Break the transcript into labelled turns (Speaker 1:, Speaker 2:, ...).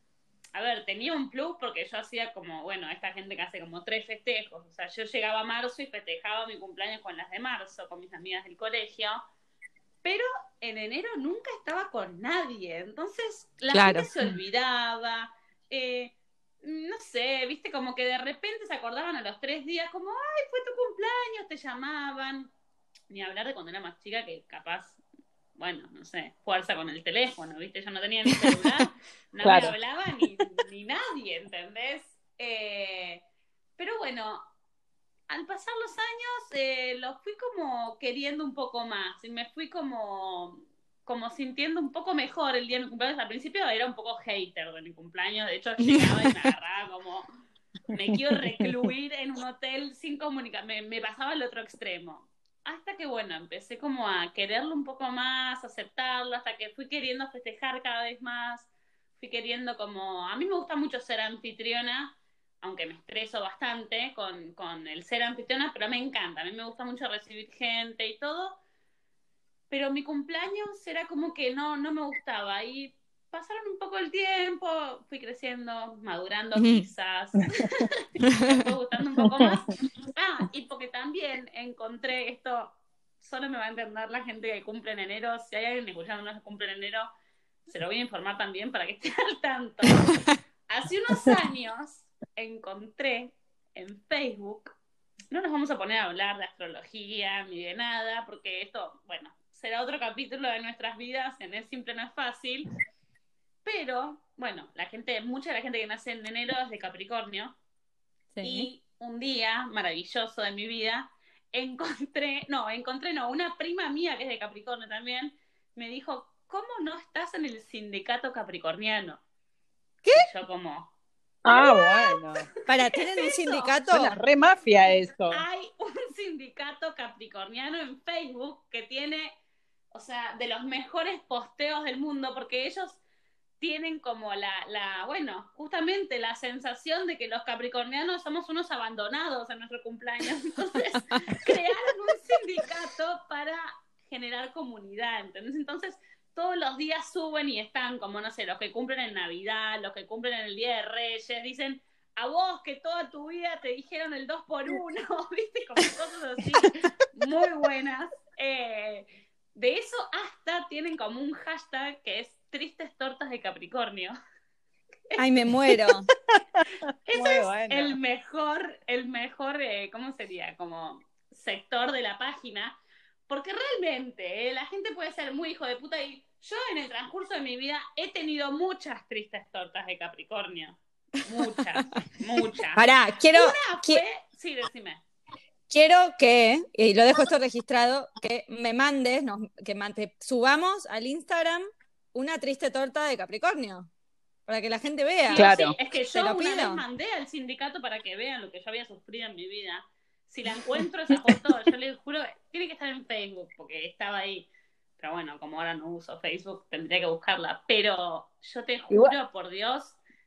Speaker 1: a ver, tenía un plus porque yo hacía como, bueno, esta gente que hace como tres festejos. O sea, yo llegaba a marzo y festejaba mi cumpleaños con las de marzo, con mis amigas del colegio. Pero en enero nunca estaba con nadie. Entonces la
Speaker 2: Claro.
Speaker 1: gente se olvidaba. eh, no sé, viste, como que de repente se acordaban a los tres días, como, ay, fue tu cumpleaños, te llamaban. Ni hablar de cuando era más chica que capaz, bueno, no sé, fuerza con el teléfono, viste, yo no tenía ni celular, no
Speaker 3: Claro.
Speaker 1: me hablaba ni, ni nadie, ¿entendés? Eh, pero bueno, al pasar los años eh, lo fui como queriendo un poco más y me fui como como sintiendo un poco mejor el día de mi cumpleaños. Al principio era un poco hater de mi cumpleaños, de hecho llegaba y me agarraba como me quiero recluir en un hotel sin comunicar, me, me pasaba al otro extremo. Hasta que bueno, empecé como a quererlo un poco más, aceptarlo, hasta que fui queriendo festejar cada vez más, fui queriendo como, a mí me gusta mucho ser anfitriona, aunque me estreso bastante con, con el ser anfitriona, pero me encanta, a mí me gusta mucho recibir gente y todo, pero mi cumpleaños era como que no, no me gustaba y pasaron un poco el tiempo, fui creciendo, madurando quizás, me fue gustando un poco más. Ah, y porque también encontré esto, solo me va a entender la gente que cumple en enero, si hay alguien escuchando que cumple en enero, se lo voy a informar también para que esté al tanto. Hace unos años encontré en Facebook, no nos vamos a poner a hablar de astrología ni de nada, porque esto, bueno, será otro capítulo de nuestras vidas, en Es Simple No es Fácil, pero, bueno, la gente, mucha de la gente que nace en enero es de Capricornio,
Speaker 2: Sí.
Speaker 1: y un día maravilloso de mi vida, encontré, no, encontré, no, una prima mía que es de Capricornio también, me dijo, ¿cómo no estás en el sindicato capricorniano?
Speaker 2: ¿Qué?
Speaker 1: Y yo como,
Speaker 3: Ah, bueno.
Speaker 2: Para, ¿tienen un
Speaker 1: eso?
Speaker 2: sindicato?
Speaker 3: Suena re mafia eso.
Speaker 1: hay un sindicato capricorniano en Facebook que tiene, o sea, de los mejores posteos del mundo, porque ellos tienen como la, la, bueno, justamente la sensación de que los capricornianos somos unos abandonados en nuestro cumpleaños. Entonces, crearon un sindicato para generar comunidad, ¿entendés? Entonces, todos los días suben y están como, no sé, los que cumplen en Navidad, los que cumplen en el Día de Reyes, dicen, a vos que toda tu vida te dijeron el 2 por 1 ¿viste? Como cosas así muy buenas. Eh, de eso hasta tienen como un hashtag que es tristes tortas de Capricornio.
Speaker 2: Ay, me muero.
Speaker 1: Ese
Speaker 3: Muy
Speaker 1: es
Speaker 3: bueno.
Speaker 1: el mejor, el mejor, eh, ¿cómo sería? Como sector de la página. Porque realmente eh, la gente puede ser muy hijo de puta y yo en el transcurso de mi vida he tenido muchas tristes tortas de Capricornio. Muchas, muchas.
Speaker 2: Pará, quiero,
Speaker 1: Una
Speaker 2: qui-
Speaker 1: fue, sí, decime.
Speaker 2: quiero que, y lo dejo esto registrado, que me mandes, nos- que te subamos al Instagram una triste torta de Capricornio. Para que la gente vea.
Speaker 1: Sí,
Speaker 3: Claro.
Speaker 1: sí, es que yo una vez mandé al sindicato para que vean lo que yo había sufrido en mi vida. Si la encuentro esa foto, yo les juro, tiene que estar en Facebook, porque estaba ahí. Pero bueno, como ahora no uso Facebook, tendría que buscarla. Pero yo te juro,
Speaker 3: Igual-
Speaker 1: por Dios,